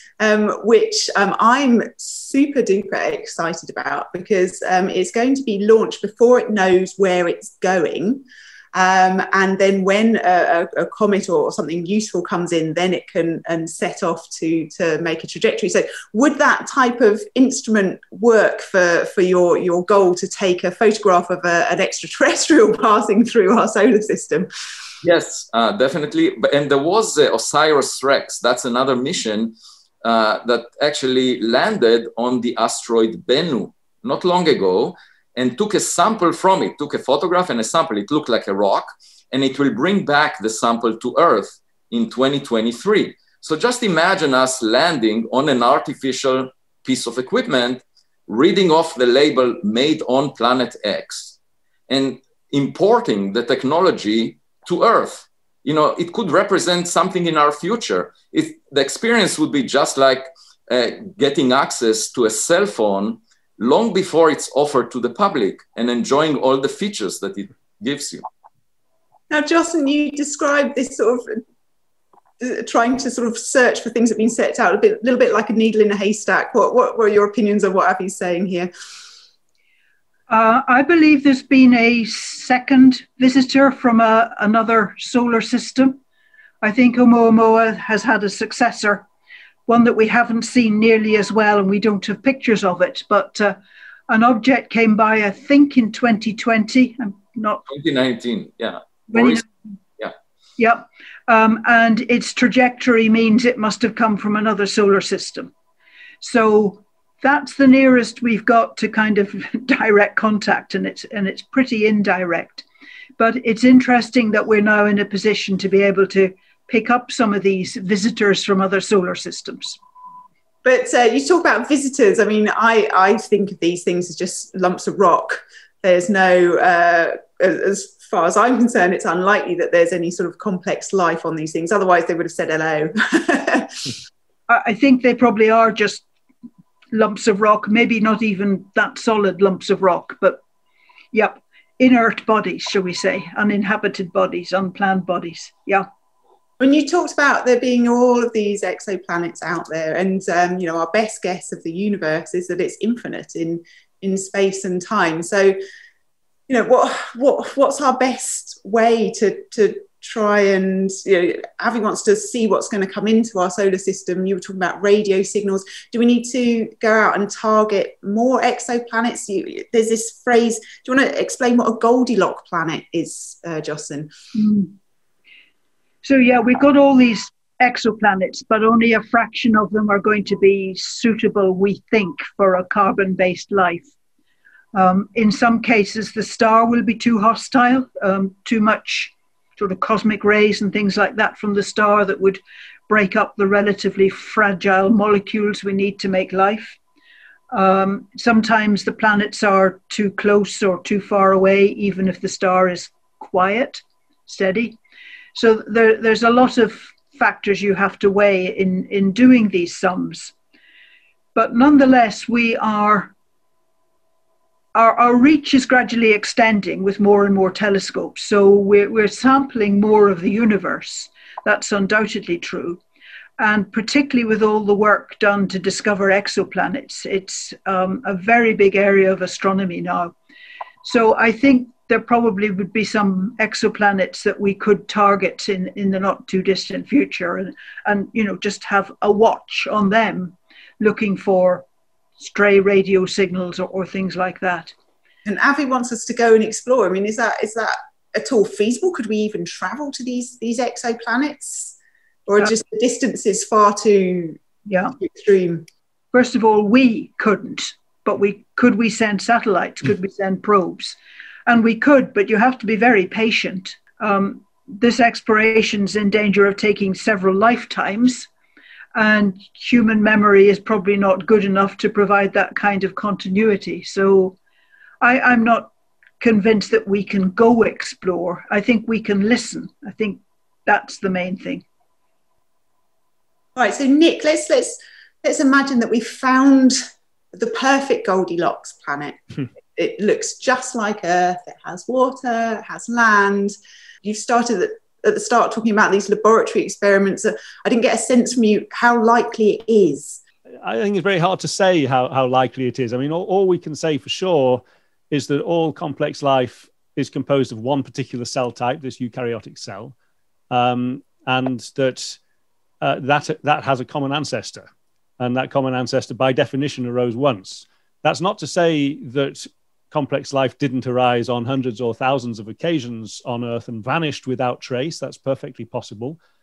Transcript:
um, which um, I'm super duper excited about because um, it's going to be launched before it knows where it's going. Um, and then when a, a, comet or something useful comes in, then it can and set off to to make a trajectory. So, would that type of instrument work for for your your goal to take a photograph of a, an extraterrestrial passing through our solar system? Yes, uh, definitely. And there was uh, OSIRIS REx. That's another mission uh, that actually landed on the asteroid Bennu not long ago and took a sample from it, took a photograph and a sample. It looked like a rock, and it will bring back the sample to Earth in 2023. So just imagine us landing on an artificial piece of equipment, reading off the label made on planet X, and importing the technology to Earth. You know, it could represent something in our future. If the experience would be just like uh, getting access to a cell phone long before it's offered to the public and enjoying all the features that it gives you. Now, Jocelyn, you described this sort of uh, trying to sort of search for things that have been set out a bit, little bit like a needle in a haystack. What, what were your opinions on what Avi's saying here? Uh, I believe there's been a second visitor from a, another solar system. I think Oumuamua has had a successor, one that we haven't seen nearly as well, and we don't have pictures of it. But uh, an object came by, I think, in 2020. I'm not 2019. Yeah. 2019. Yeah. Yep. Um, and its trajectory means it must have come from another solar system. So that's the nearest we've got to kind of direct contact and it's and it's pretty indirect but it's interesting that we're now in a position to be able to pick up some of these visitors from other solar systems. But uh, you talk about visitors. I mean i i think of these things as just lumps of rock. There's no uh, as far as i'm concerned it's unlikely that there's any sort of complex life on these things. Otherwise they would have said hello. I think they probably are just lumps of rock, maybe not even that solid lumps of rock, but yep, inert bodies, shall we say, uninhabited bodies, unplanned bodies. Yeah. When you talked about there being all of these exoplanets out there, and um, you know, our best guess of the universe is that it's infinite in in space and time. So, you know, what what what's our best way to to try and you know, Avi wants to see what's going to come into our solar system. You were talking about radio signals. Do we need to go out and target more exoplanets? You, there's this phrase. Do you want to explain what a Goldilocks planet is, uh, Jocelyn? Mm. So yeah, we've got all these exoplanets, but only a fraction of them are going to be suitable, we think, for a carbon-based life. Um, in some cases, the star will be too hostile, um, too much sort of cosmic rays and things like that from the star that would break up the relatively fragile molecules we need to make life. Um, sometimes the planets are too close or too far away, even if the star is quiet, steady. So there, there's a lot of factors you have to weigh in, in doing these sums. But nonetheless, we are our, our reach is gradually extending with more and more telescopes. So we're, we're sampling more of the universe. That's undoubtedly true. And particularly with all the work done to discover exoplanets, it's um, a very big area of astronomy now. So I think there probably would be some exoplanets that we could target in, in the not too distant future and, and you know just have a watch on them looking for stray radio signals or, or things like that. And Avi wants us to go and explore. I mean, is that is that at all feasible? Could we even travel to these these exoplanets, or uh, just the distance is far too yeah extreme? First of all, we couldn't, but we could we send satellites? Could we send probes? And we could, but you have to be very patient. Um, this exploration's in danger of taking several lifetimes and human memory is probably not good enough to provide that kind of continuity. So I, I'm not convinced that we can go explore. I think we can listen. I think that's the main thing. All right, so Nick, let's let's let's imagine that we found the perfect Goldilocks planet. It looks just like Earth. It has water. It has land. You've started at the start talking about these laboratory experiments. I didn't get a sense from you how likely it is. I think it's very hard to say how, how likely it is. I mean, all, all we can say for sure is that all complex life is composed of one particular cell type, this eukaryotic cell, um, and that uh, that that has a common ancestor, and that common ancestor, by definition, arose once. That's not to say that complex life didn't arise on hundreds or thousands of occasions on Earth and vanished without trace. That's perfectly possible,